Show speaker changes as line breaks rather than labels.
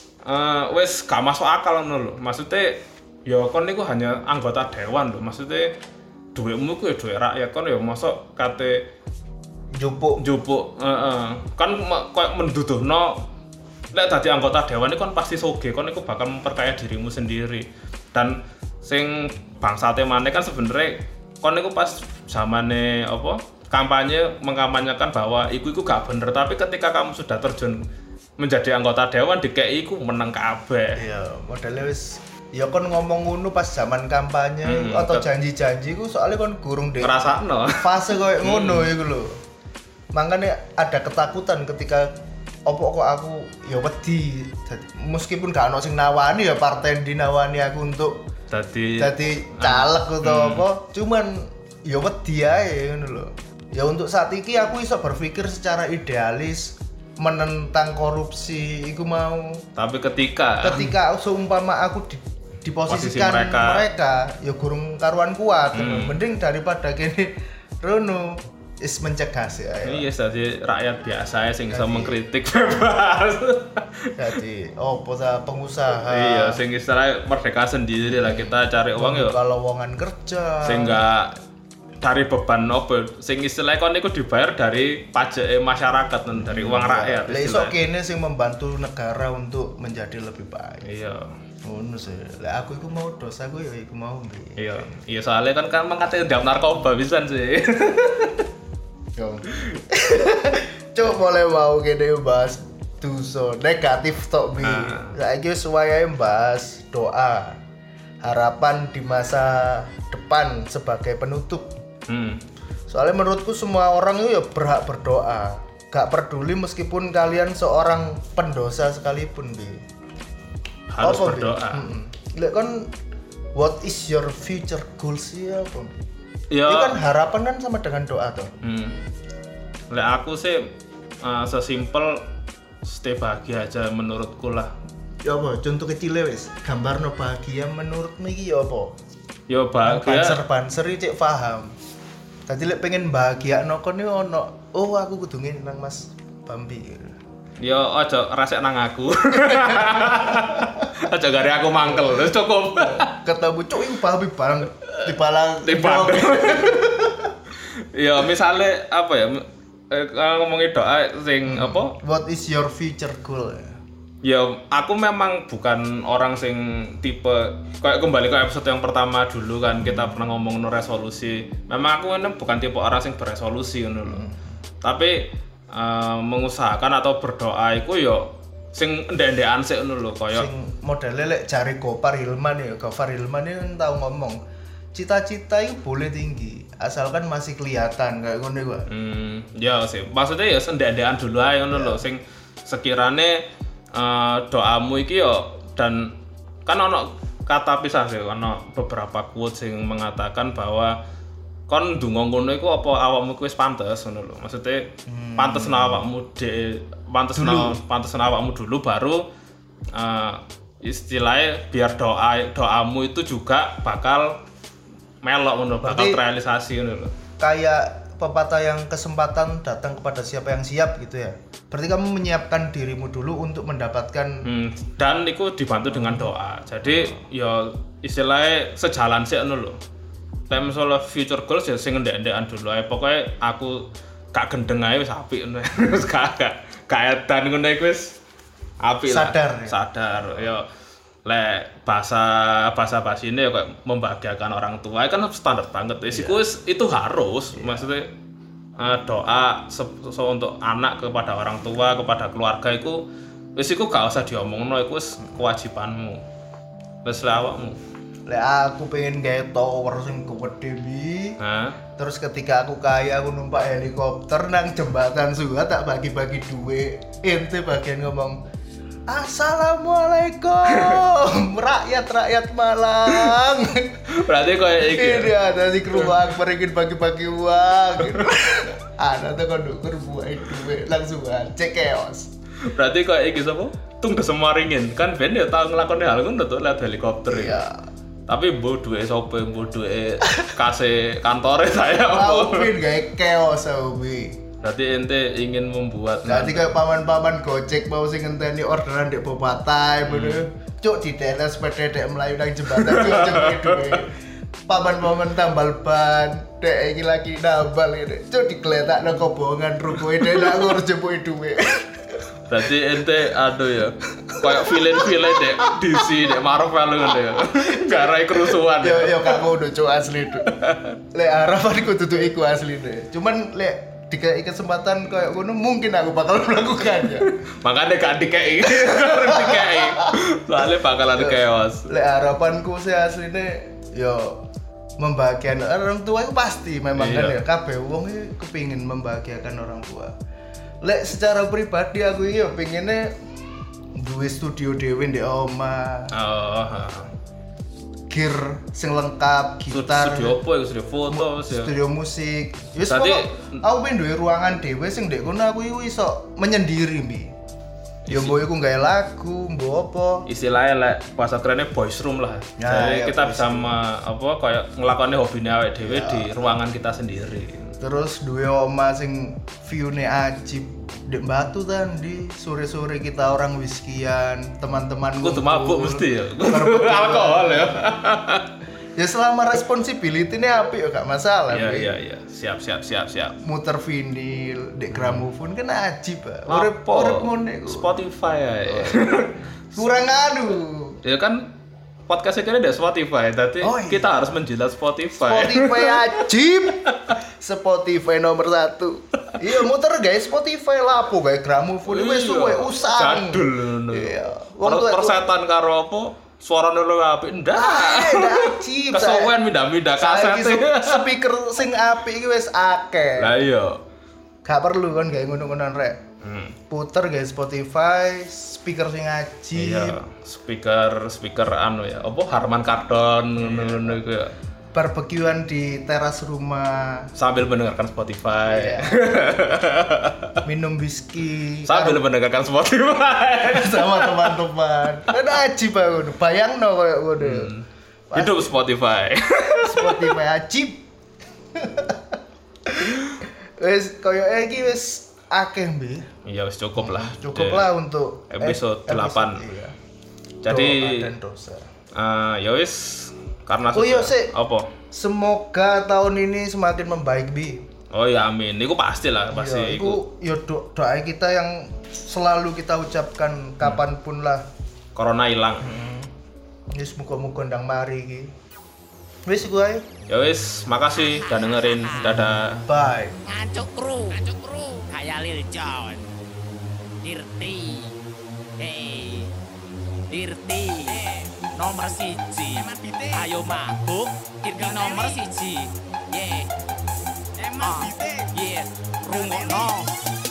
Eh wis gak masuk akal ngono lho. Maksudnya ya kon niku hanya anggota dewan lho. Maksudnya duitmu ku ya duit rakyat. Kon ya masuk kate
Jupuk
jupuk heeh. kan me- kayak menduduhno lek dadi anggota dewan itu kan pasti soge kon iku bakal memperkaya dirimu sendiri. Dan sing bangsate maneh kan sebenarnya kon iku pas zamane apa kampanye mengkampanyekan bahwa iku iku gak bener. Tapi ketika kamu sudah terjun menjadi anggota dewan DKI iku menang kabeh.
Iya, modelnya wis ya kon ngomong ngono pas zaman kampanye
Hmm,
atau janji-janji ku soalnya kon gurung deh
ngerasakno
fase koyo
Hmm.
ngono iku lho. Makanya ada ketakutan ketika opo kok aku ya wedi meskipun gak ono sing nawani ya partai yang dinawani aku untuk
dadi
jadi caleg atau
Hmm.
apa cuman ya wedi ae ngono lho. Ya untuk saat ini aku bisa berpikir secara idealis menentang korupsi iku mau
tapi ketika
ketika seumpama aku di, diposisikan
Posisi mereka.
mereka. ya gurung karuan kuat
Hmm.
mending daripada kene Rono is mencegah sih ya.
Iya, jadi rakyat biasa ya sing bisa mengkritik bebas.
Jadi opo ta pengusaha.
iya, sing istilahnya merdeka sendiri lah kita cari uang ya
kalau lowongan kerja.
sehingga dari beban apa sing istilahnya kon iku dibayar dari pajak masyarakat dan dari uang rakyat
Lah iso kene sing membantu negara untuk menjadi lebih baik.
iya
Ngono sih. Lah aku iku mau dosa aku ya iku mau
iya iya soalnya kan kan mengatakan diam narkoba bisa sih
Yo. Cuk mulai mau kene bahas dosa negatif tok bi.
Ah.
Saiki wis wayahe bahas doa. Harapan di masa depan sebagai penutup.
hmm.
Soalnya menurutku semua orang itu ya berhak berdoa. Gak peduli meskipun kalian seorang pendosa sekalipun, Bi.
Harus
Apa,
berdoa
Mm-mm. Lek kan what is your future goals ya apa?
ya
Itu kan harapan kan sama dengan doa tuh.
hmm. Lek aku sih eh, sesimpel stay bahagia aja menurutku lah
Ya apa? Contoh kecil wis. Gambar no bahagia menurutmu iki ya apa?
yo bahagia
Banser-banser iki cek paham. Tadi lek pengen bahagia no kon ono. Oh aku kudu ngene nang Mas Bambi.
Yo ojo rasek nang aku ojo gari aku mangkel terus cukup
Ketemu cuk iku Bambi barang dibalang
Timbang. ya misalnya apa ya eh, kalau ngomongin doa sing apa
What is your future goal?
ya aku memang bukan orang sing tipe kayak kembali ke episode yang pertama dulu kan kita pernah ngomong no resolusi memang aku ini bukan tipe orang sing beresolusi ngono lho. tapi eh, mengusahakan atau berdoa itu yo sing ndek-ndekan sik ngono lho kaya
Sing modelnya lek cari Gopar Hilman ya, Gopar Hilman ini kan tahu ngomong cita-cita itu boleh tinggi asalkan masih kelihatan kayak ngono gua.
Hmm, ya sih. Maksudnya ya sendek-ndekan dulu aja ngono lho sing sekirane eh, doamu iki yo dan kan ono kata pisah sih ono beberapa quote sing mengatakan bahwa kon ndonga ngono iku apa awakmu wis pantes ngono lho. Maksudnya pantes na awakmu de pantes pantes awakmu dulu baru eh, istilahnya biar doa doamu itu juga bakal melok ngono, bakal terrealisasi ngono lho.
Kayak pepatah yang kesempatan datang kepada siapa yang siap gitu ya. Berarti kamu menyiapkan dirimu dulu untuk mendapatkan
Hmm, dan itu dibantu dengan doa. Jadi ya istilahnya sejalan sih anu lho. Nek misalnya future goals ya sing ndek-ndekan dulu ae. Pokoknya aku gak gendeng ae wis apik ngono. Wis gak gak edan ngono iku wis apik lah.
Sadar ya?
Sadar. Ya lek bahasa bahasa bahasa ini ya kayak membahagiakan orang tua kan standar banget. Wis iku wis- itu harus maksudnya eh, doa se- se- untuk anak kepada orang tua kepada keluarga itu wis iku gak usah diomongno iku wis kewajibanmu wis awakmu
lek aku pengen gawe tower sing gede bi. Terus ketika aku kaya aku numpak helikopter nang jembatan Suha tak bagi-bagi duit. Ente bagian ngomong Assalamualaikum rakyat-rakyat Malang.
berarti kayak iki ya?
Ini ada di rumah aku ingin bagi-bagi uang. Gitu. ada tuh kondukur buat duit langsung aja chaos.
berarti kayak iki sapa tung ringin kan ben ya tau nglakoni hal ngono tuh lihat helikopter ya
Ya.
Tapi mbok duwe sapa mbok duwe kase kantore saya
pin kayak chaos bi.
berarti ente ingin membuat
Jadi kayak paman-paman gojek mau sing ngenteni orderan dek bobatai bener. Cuk di daerah sepeda dek melayu nang jembatan cuk cuk. Paman-paman tambal ban dek iki lagi nambal ini. Cuk digeletak nang kobongan rukoe dek nak ngurus jemput duwe.
berarti ente aduh ya kayak villain-villain dek DC dek Marvel ngono ya garai kerusuhan
Yo
ya
yo kamu udah cuk asli tuh. Lek harapanku tutup iku asli deh. Cuman lek dikasih kesempatan kayak ngono mungkin aku bakal melakukannya.
makanya gak dikei dikei soalnya bakalan chaos
lek harapanku sih aslinya yo membahagiakan orang tua itu pasti memang kan
Iya.
ya kabeh wong kepingin membahagiakan orang tua lek secara pribadi aku yo pengennya duwe studio dewe di oma.
Oh
gear sing lengkap gitar.
studio apa ya? Studio foto ya
studio musik. Wis
Tadi-
aku pengen duwe ruangan dewe sing ndek kono aku iku iso menyendiri bi Ya mbok iku gawe lagu, mbok apa?
istilahnya lek bahasa kerennya boys room lah.
Ya,
jadi
ya,
kita bisa me- apa kayak ngelakoni hobinya awake dhewe
Ya.
di ruangan kita sendiri
Terus duwe oma sing view-ne ajib di batu kan di sore-sore kita orang whiskyan, teman-teman
Kudu
ngumpul.
mabuk mesti ya. Alkohol ya.
Ya selama responsibility ini apik ya gak masalah.
Iya iya iya. Siap siap siap siap.
Muter vinil, dek gramophone kan ajib, Pak. Urip urip ngono.
Spotify ya.
Kurang anu.
ya kan podcast ini ada Spotify. Tapi
Oh, iya.
kita harus menjilat Spotify.
Spotify ajib. Spotify nomor satu. Iya muter guys Spotify lapo guys gramophone wis
Iya.
suwe usang.
Jadul ngono.
Iya.
Per
Wong
persetan karo apa? Suara lu apik ndak.
Ah, ajib.
Kesuwen mindah-mindah kaset.
Saiki se- speaker sing apik iki wis akeh.
Lah iya.
Gak perlu kan kayak ngono-ngono rek.
Hmm.
Puter guys Spotify, speaker sing ajib.
Iya, speaker speaker anu ya. Apa Harman Kardon ngono-ngono iku ya.
Barbekyuan di teras rumah,
Sambil mendengarkan Spotify.
Iya. minum whisky
Sambil mendengarkan Spotify.
sama teman-teman. Kan ajib aku. Bayangno koyo ngono.
Hmm. Hidup Spotify.
Spotify ajib. wis koyo iki wis akeh mbi.
Iya, wis cukup lah.
Cukup
Eh,
lah untuk
episode
ep-
8.
iya.
Jadi
dan dosa.
eh, ya wis karena
Oh iya, sik.
apa?
Semoga tahun ini semakin membaik bi.
Oh ya amin. Iku pasti lah, pasti
Iya,
iku.
yo do, doa kita yang selalu kita ucapkan kapan pun lah.
Corona hilang.
Wis muga-muga ndang mari iki. Wis ae.
Ya wis, makasih udah dengerin. Dadah.
Bye.
Ngancuk kru, ngancuk kru. Kayak Lil Jon. Dirti. Hey. Dirti. Nomor siji. Ayo mabuk. Dirti nomor siji. Yeah. Emang